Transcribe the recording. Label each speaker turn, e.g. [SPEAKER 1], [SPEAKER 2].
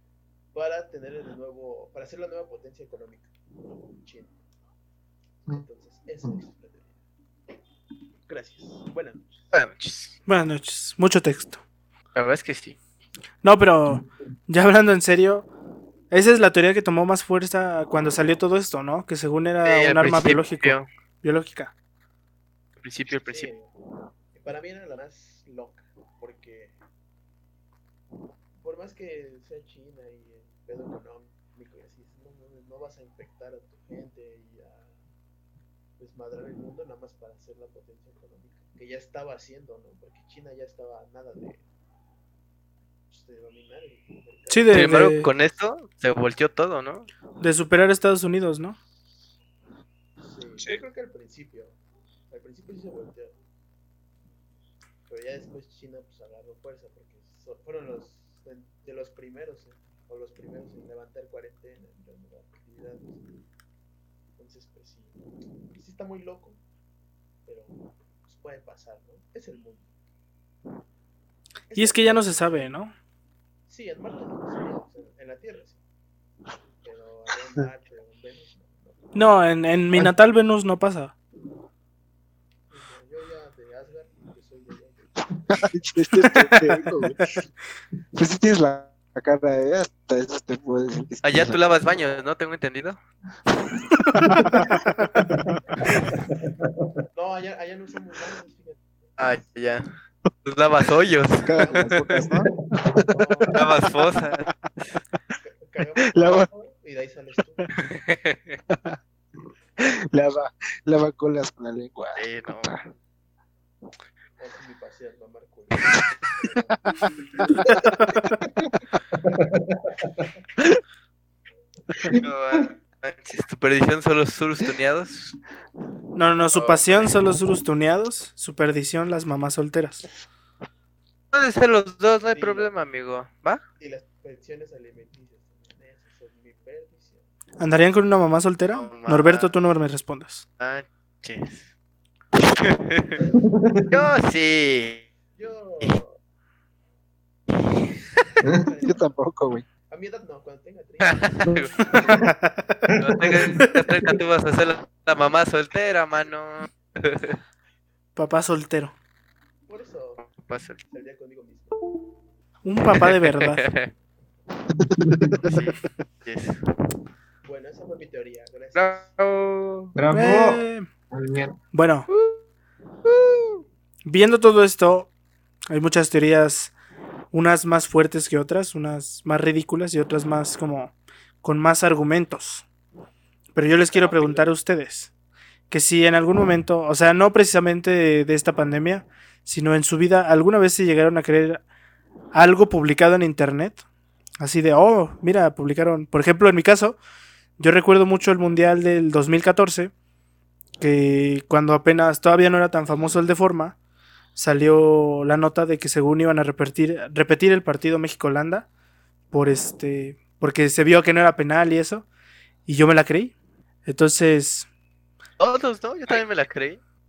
[SPEAKER 1] para tener el nuevo, para hacer la nueva potencia económica. China. Entonces, esa es la teoría. Gracias. Buenas noches.
[SPEAKER 2] Buenas noches.
[SPEAKER 3] Buenas noches, mucho texto.
[SPEAKER 2] Ah, La verdad es que sí.
[SPEAKER 3] No, pero ya hablando en serio, esa es la teoría que tomó más fuerza cuando salió todo esto, ¿no? Que según era
[SPEAKER 2] Sí, al
[SPEAKER 3] Ah, un arma
[SPEAKER 2] principio,
[SPEAKER 3] biológico, biológica.
[SPEAKER 2] Al principio, al principio.
[SPEAKER 1] Sí. Para mí era la más loca, porque por más que sea China y el pedo económico y así, no, mames, no vas a infectar a tu gente y a desmadrar el mundo nada más para hacer la potencia económica, que ya estaba haciendo, ¿no? Porque China ya estaba a nada de, pues, de dominar el mercado.
[SPEAKER 3] Sí,
[SPEAKER 2] Sin
[SPEAKER 3] de,
[SPEAKER 2] embargo,
[SPEAKER 3] de-
[SPEAKER 2] con esto se volteó todo, ¿no?
[SPEAKER 3] de superar a Estados Unidos, ¿no?
[SPEAKER 1] Sí, Yo creo que al principio. Al principio sí se volteó. Pero ya después China pues agarró fuerza porque so- fueron los de, de los primeros, en- o los primeros en levantar cuarentena, en levantar actividades. Entonces pues sí. Sí está muy loco, pero pues, puede pasar, ¿no? Es el mundo.
[SPEAKER 3] Y es que ya no se sabe, ¿no?
[SPEAKER 1] Sí, en Marte no, sí, o sea, en la Tierra sí. Pero allá en Marte o en Venus no. no.
[SPEAKER 3] No, en, en mi natal Venus no pasa.
[SPEAKER 1] Yo ya de Asgard, que soy de allá.
[SPEAKER 4] Este es pendejo, güey. Pues sí tienes la, la cara, ¿eh? Hasta eso te puedo decir que sí
[SPEAKER 2] Allá
[SPEAKER 4] tienes
[SPEAKER 2] tú lavas baños, ¿no? Tengo entendido.
[SPEAKER 1] No, allá, allá no somos baños, fíjate.
[SPEAKER 2] Ah, ya. Tú lavas hoyos,
[SPEAKER 4] la cara de las bocas, ¿no?
[SPEAKER 1] No,
[SPEAKER 2] lavas fosas.
[SPEAKER 1] cagamos
[SPEAKER 4] La-
[SPEAKER 1] abajo y de ahí sales tú.
[SPEAKER 4] Lava, lava colas con la lengua.
[SPEAKER 2] Sí, no.
[SPEAKER 1] Ese es mi paseo, mamar culo.
[SPEAKER 2] pues, No, manches, tu perdición son los suros tuneados.
[SPEAKER 3] No, no, no, su pasión son los surus tuneados, su perdición las mamás solteras.
[SPEAKER 2] Pueden ser los dos, no hay
[SPEAKER 1] Sí.
[SPEAKER 2] problema, amigo. ¿Va?
[SPEAKER 1] Y las pensiones alimenticias también, esas son mi perdición.
[SPEAKER 3] ¿Andarían con una mamá soltera?
[SPEAKER 2] No, ma.
[SPEAKER 3] Norberto, tú no me respondas.
[SPEAKER 2] Manches. Yo sí.
[SPEAKER 1] Yo,
[SPEAKER 4] Yo tampoco, güey.
[SPEAKER 1] a mi edad no, cuando tenga 30.
[SPEAKER 2] Cuando tengas 30 tú vas a ser la, la mamá soltera, mano.
[SPEAKER 3] Papá soltero.
[SPEAKER 1] Por eso
[SPEAKER 2] Papá soltero.
[SPEAKER 1] saldría conmigo mismo.
[SPEAKER 3] Un papá de verdad.
[SPEAKER 2] Yes.
[SPEAKER 1] Bueno, esa fue mi teoría, gracias.
[SPEAKER 2] Bravo.
[SPEAKER 5] Bravo.
[SPEAKER 3] Eh,
[SPEAKER 5] Muy bien.
[SPEAKER 3] Bueno, viendo todo esto, hay muchas teorías, unas más fuertes que otras, unas más ridículas y otras más como con más argumentos. Pero yo les quiero preguntar a ustedes que si en algún momento, o sea, no precisamente de, de esta pandemia, sino en su vida, alguna vez se llegaron a creer algo publicado en internet, así de, oh, mira, publicaron, por ejemplo, en mi caso, yo recuerdo mucho el Mundial del 2014, que cuando apenas todavía no era tan famoso el de forma, salió la nota de que según iban a repetir, repetir el partido México-Holanda por este porque se vio que no era penal y eso, y yo me la creí. Entonces
[SPEAKER 2] Todos, ¿no? Yo también me la creí.